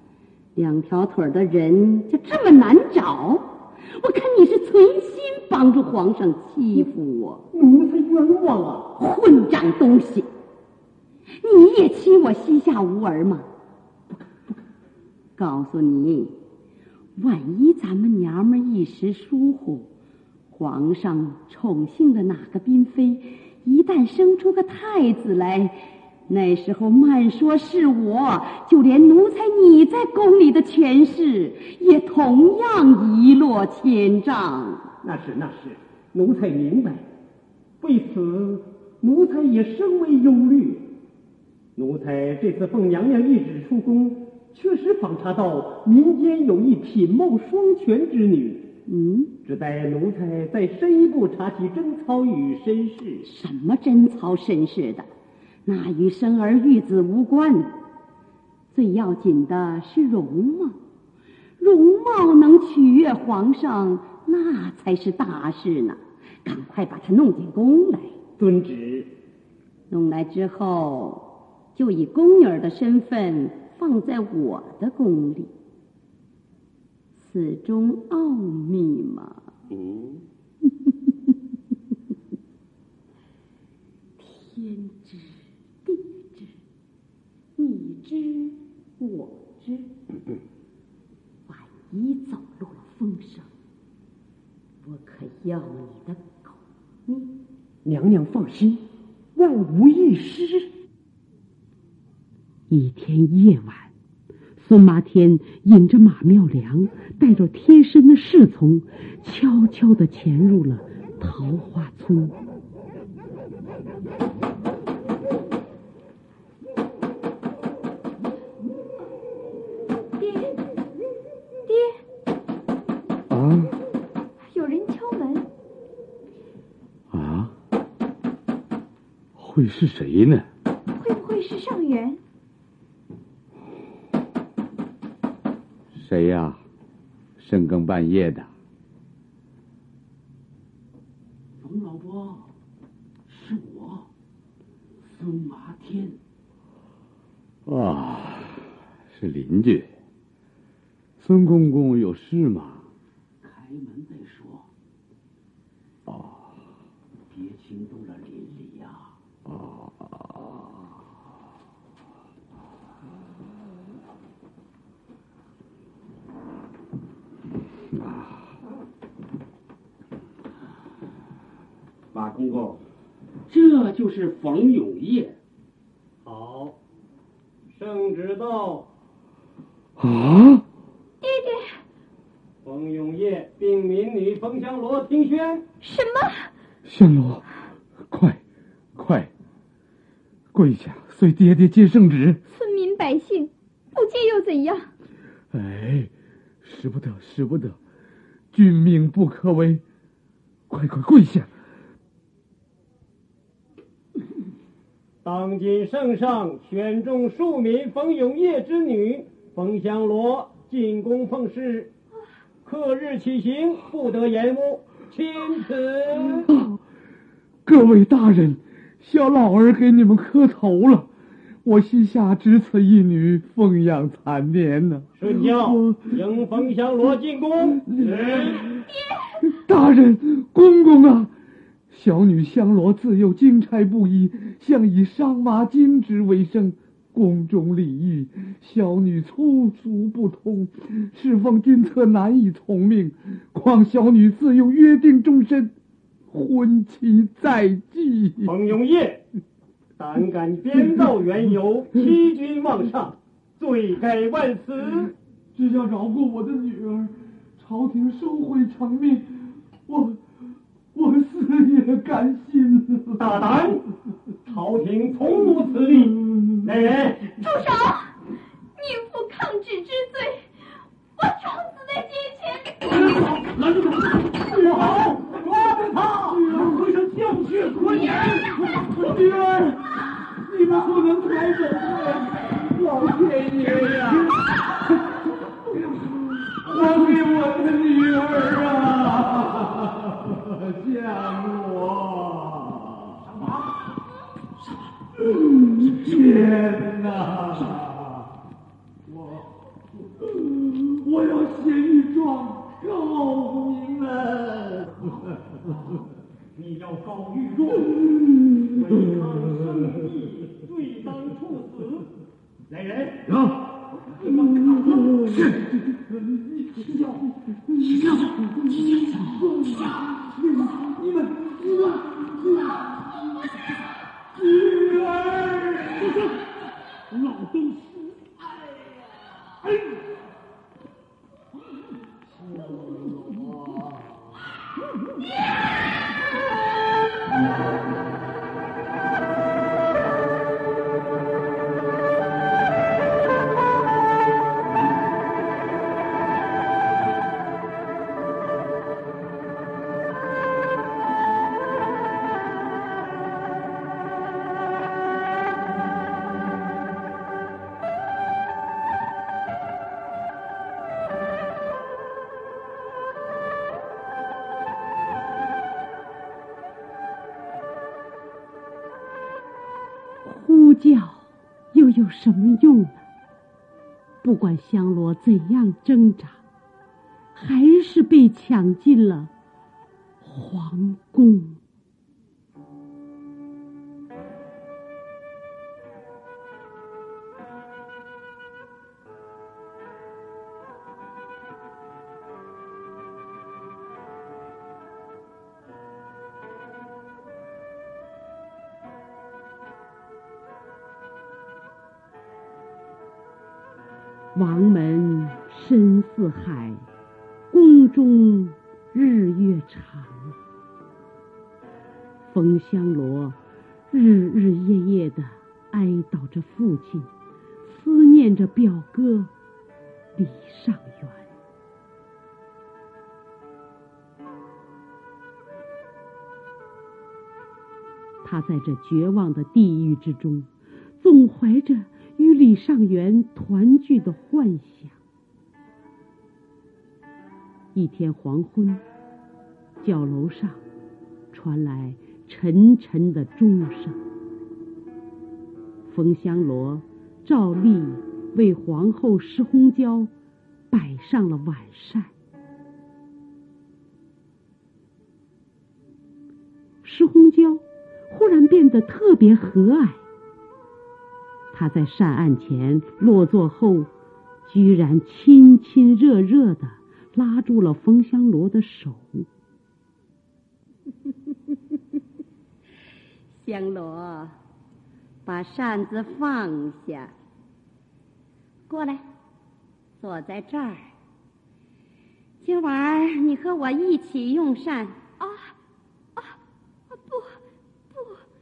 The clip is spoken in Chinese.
两条腿的人就这么难找？我看你是存心帮助皇上欺负我。奴才冤枉啊！混账东西！你也欺我膝下无儿吗？告诉你，万一咱们娘们一时疏忽，皇上宠幸的哪个嫔妃，一旦生出个太子来，那时候慢说是我，就连奴才你在宫里的权势，也同样一落千丈。那是那是，奴才明白。为此，奴才也深为忧虑。奴才这次奉娘娘懿旨出宫，确实访查到民间有一品貌双全之女。嗯，只待奴才再深一步查其贞操与身世。什么贞操身世的？那与生儿育子无关。最要紧的是容貌，容貌能取悦皇上，那才是大事呢。赶快把她弄进宫来。遵旨。弄来之后，就以宫女儿的身份放在我的宫里。此中奥秘嘛。嗯。天知地知，你知我知。万一走漏了风声，我可要你的狗命！娘娘放心，万无一失。一天夜晚，孙麻天引着马妙良，带着贴身的侍从，悄悄地潜入了桃花村。爹，爹，啊有人敲门。啊，会是谁呢？会不会是上元？谁呀？深更半夜的。冯老伯，是我，孙麻天。啊，是邻居。孙公公有事吗？开门再说。哦，别惊动了邻里呀、哦，马公公，这就是冯永业。好，圣旨到。啊！爹爹，冯永业并民女冯香罗听宣。什么？香罗，快，快，跪下，爹接圣旨。村民百姓不接又怎样？哎，使不得，使不得，君命不可违，快快跪下！当今圣上选中庶民冯永业之女冯香罗进宫奉侍，刻日起行，不得延误。钦此。各位大人，小老儿给你们磕头了，我膝下只此一女，奉养残年呢。顺教，迎冯香罗进宫。大人，公公啊！小女香罗自幼经差不衣，向以商麻金织为生。宫中礼仪，小女粗俗不通，侍奉君侧难以从命。况小女自幼约定终身，婚期在即。冯永业，胆敢编造缘由，欺君妄上，罪该万死。只要饶过我的女儿，朝廷收回成命，我我死也甘心。大胆！朝廷从无此理。来人！住手！宁负抗旨之罪，我撞死在街前。拦住他！不好，抓住他！会上教血可言。你们不能抬走我！老天爷呀！还给我的女儿啊！见我！什么？什么？天哪！我我要写一状告你们！你要告御状违抗圣意，罪当处死。来人！啊！是。起轿！起轿！起轿！起轿！用了？不管香罗怎样挣扎，还是被抢进了皇宫。李尚元。他在这绝望的地狱之中，总怀着。与李尚元团聚的幻想。一天黄昏，角楼上传来沉沉的钟声。冯香罗照例为皇后施红娇摆上了晚膳。施红娇忽然变得特别和蔼。她在善案前落座后，居然亲亲热热的拉住了冯香罗的手。香罗，把扇子放下，过来，坐在这儿。今晚你和我一起用膳。啊啊啊！不不，